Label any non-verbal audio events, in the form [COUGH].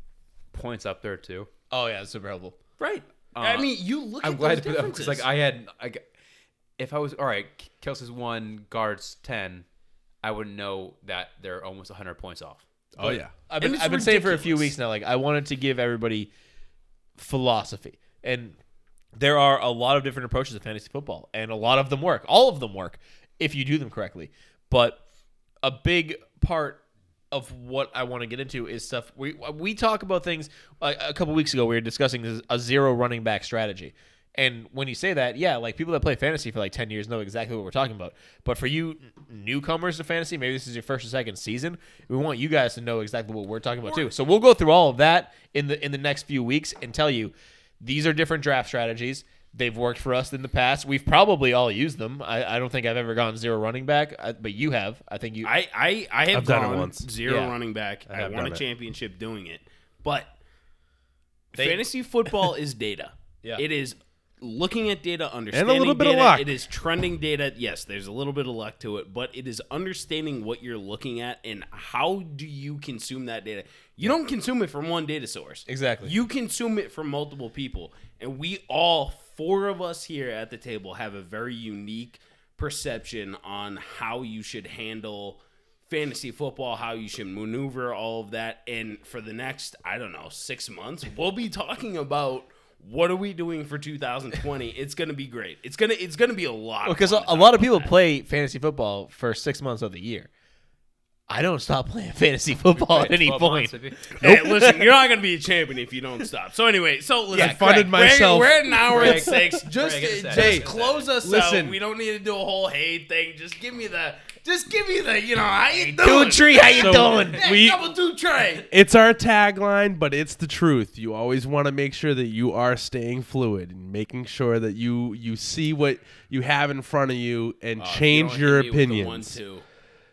points up there too. Oh yeah, super helpful. right. I mean, you look. I'm at glad those [LAUGHS] to put that because like I had I, g- if I was all right, Kelce's one, Goedert's ten, I would know that they're almost 100 points off. Oh yeah. I've been, I've been saying for a few weeks now, like I wanted to give everybody philosophy, and there are a lot of different approaches to fantasy football, and a lot of them work. All of them work if you do them correctly. But a big part of what I want to get into is stuff we we talk about things. Like a couple weeks ago, we were discussing a zero running back strategy. And when you say that, yeah, like people that play fantasy for like 10 years know exactly what we're talking about. But for you newcomers to fantasy, maybe this is your first or second season, we want you guys to know exactly what we're talking about too. So we'll go through all of that in the in the next few weeks and tell you these are different draft strategies. They've worked for us in the past. We've probably all used them. I, I don't think I've ever gone zero running back, I, but you have. I think you. I I, I have I've done it gone once. zero Yeah. running back. I, have won a done it. championship doing it, but They- fantasy football is data. [LAUGHS] Yeah. it is looking at data, understanding a little bit of data. luck. It is trending data. Yes, there's a little bit of luck to it, but it is understanding what you're looking at and how do you consume that data. You don't consume it from one data source. Exactly. You consume it from multiple people, and we all four of us here at the table have a very unique perception on how you should handle fantasy football, how you should maneuver all of that. And for the next, I don't know, six months, we'll be talking about what are we doing for 2020. It's gonna be great. It's gonna it's gonna be a lot. because fun a, a lot of people that. play fantasy football for six months of the year. I don't stop playing [LAUGHS] fantasy football at any point. months, [LAUGHS] maybe. Hey, listen, you're not gonna be a champion if you don't stop. So anyway, so listen, I funded Craig, myself. We're, we're at an hour and six. Just, Craig, get just close us Listen. out. We don't need to do a whole hate thing. Just give me the, just give me the, you know, how you doing? Dude, tree, how you So- doing? Yeah, We- double two tray. It's our tagline, but it's the truth. You always want to make sure that you are staying fluid and making sure that you you see what you have in front of you and oh, change Don't your hit me with the One, opinions. two.